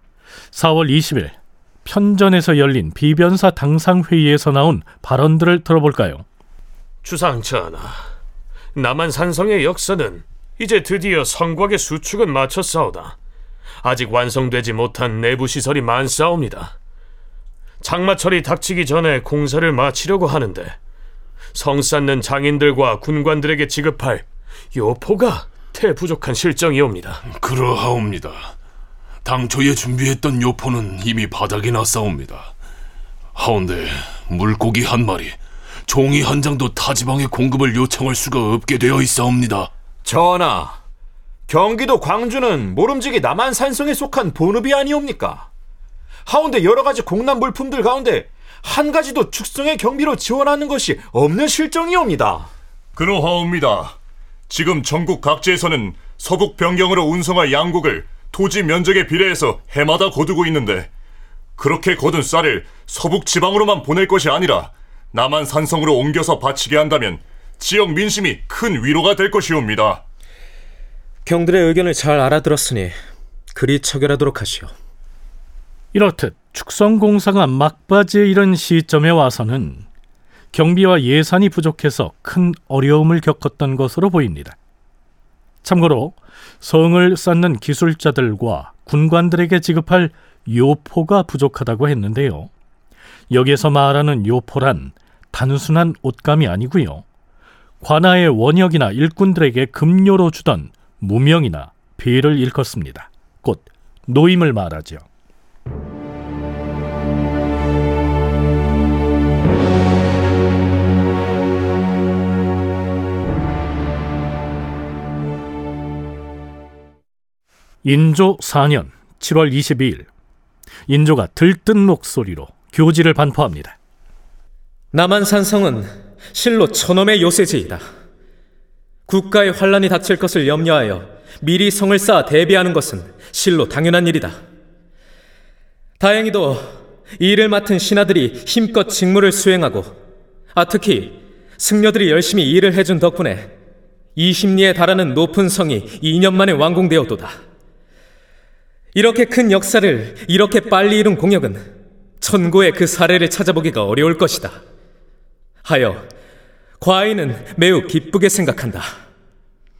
4월 20일 편전에서 열린 비변사 당상회의에서 나온 발언들을 들어볼까요? 주상 전하, 남한 산성의 역사는 이제 드디어 성곽의 수축은 마쳤사오다. 아직 완성되지 못한 내부 시설이 많사옵니다. 장마철이 닥치기 전에 공사를 마치려고 하는데 성 쌓는 장인들과 군관들에게 지급할 요포가 태부족한 실정이옵니다. 그러하옵니다. 당초에 준비했던 요포는 이미 바닥이 났사옵니다. 하운데 물고기 한 마리, 종이 한 장도 타지방에 공급을 요청할 수가 없게 되어 있사옵니다. 전하, 경기도 광주는 모름지기 남한 산성에 속한 본읍이 아니옵니까? 하운데 여러 가지 공난 물품들 가운데 한 가지도 축성의 경비로 지원하는 것이 없는 실정이옵니다. 그러하옵니다. 지금 전국 각지에서는 서북 변경으로 운송할 양국을 토지 면적에 비례해서 해마다 거두고 있는데 그렇게 거둔 쌀을 서북 지방으로만 보낼 것이 아니라 남한 산성으로 옮겨서 바치게 한다면 지역 민심이 큰 위로가 될 것이옵니다. 경들의 의견을 잘 알아들었으니 그리 처결하도록 하시오. 이렇듯 축성공사가 막바지에 이른 시점에 와서는 경비와 예산이 부족해서 큰 어려움을 겪었던 것으로 보입니다. 참고로 성을 쌓는 기술자들과 군관들에게 지급할 요포가 부족하다고 했는데요. 여기에서 말하는 요포란 단순한 옷감이 아니고요. 관아의 원역이나 일꾼들에게 급료로 주던 무명이나 배를 일컫습니다. 곧 노임을 말하죠. 인조 4년 7월 22일 인조가 들뜬 목소리로 교지를 반포합니다. 남한산성은 실로 천엄의 요새지이다. 국가의 환란이 닥칠 것을 염려하여 미리 성을 쌓아 대비하는 것은 실로 당연한 일이다. 다행히도 이 일을 맡은 신하들이 힘껏 직무를 수행하고 아 특히 승려들이 열심히 일을 해준 덕분에 20리에 달하는 높은 성이 2년 만에 완공되었도다. 이렇게 큰 역사를 이렇게 빨리 이룬 공역은 천고의 그 사례를 찾아보기가 어려울 것이다. 하여 과인은 매우 기쁘게 생각한다.